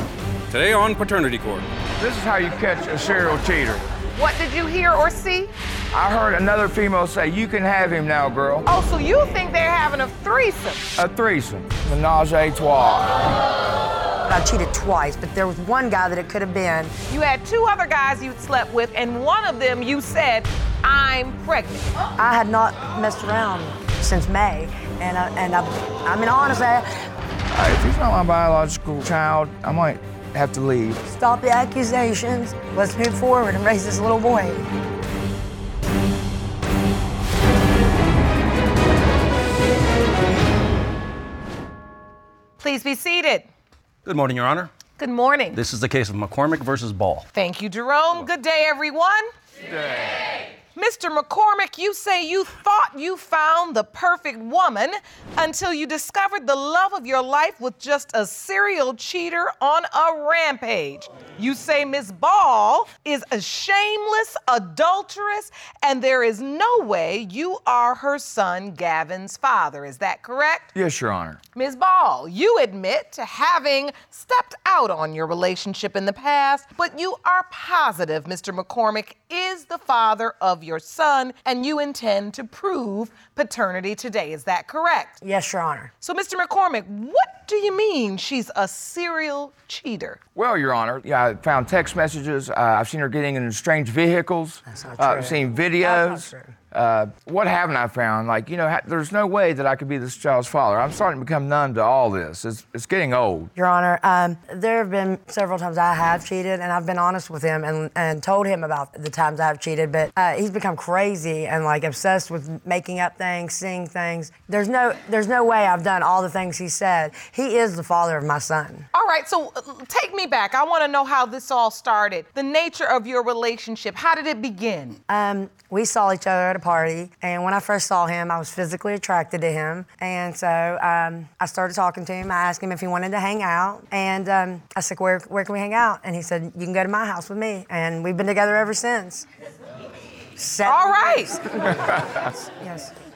today on Paternity Court. This is how you catch a serial cheater. What did you hear or see? I heard another female say, You can have him now, girl. Oh, so you think they're having a threesome? A threesome. Menage a trois. I cheated twice, but there was one guy that it could have been. You had two other guys you'd slept with, and one of them you said, I'm pregnant. I had not messed around since May, and I, and I, I mean honestly, Uh, If he's not my biological child, I might have to leave. stop the accusations. Let's move forward and raise this little boy. Please be seated. Good morning, Your Honor. Good morning. This is the case of McCormick versus Ball. Thank you, Jerome. Good day, everyone. Mr. McCormick, you say you thought you found the perfect woman until you discovered the love of your life with just a serial cheater on a rampage. You say Miss Ball is a shameless adulteress, and there is no way you are her son Gavin's father. Is that correct? Yes, Your Honor. Ms. Ball, you admit to having stepped out on your relationship in the past, but you are positive Mr. McCormick is the father of your son and you intend to prove paternity today. Is that correct? Yes, Your Honor. So, Mr. McCormick, what do you mean she's a serial cheater? Well, Your Honor, yeah, I found text messages. Uh, I've seen her getting in strange vehicles. That's not Uh, true. I've seen That's videos. not true. Uh, what haven't I found? Like, you know, ha- there's no way that I could be this child's father. I'm starting to become numb to all this. It's, it's getting old. Your Honor, um, there have been several times I have cheated, and I've been honest with him and, and told him about the times I've cheated, but uh, he's become crazy and like obsessed with making up things, seeing things. There's no, there's no way I've done all the things he said. He is the father of my son. All right, so uh, take me back. I want to know how this all started, the nature of your relationship. How did it begin? Um, we saw each other at a party, and when I first saw him, I was physically attracted to him, and so um, I started talking to him. I asked him if he wanted to hang out, and um, I said, where, "Where can we hang out?" And he said, "You can go to my house with me," and we've been together ever since. Seven all right. years. Yes.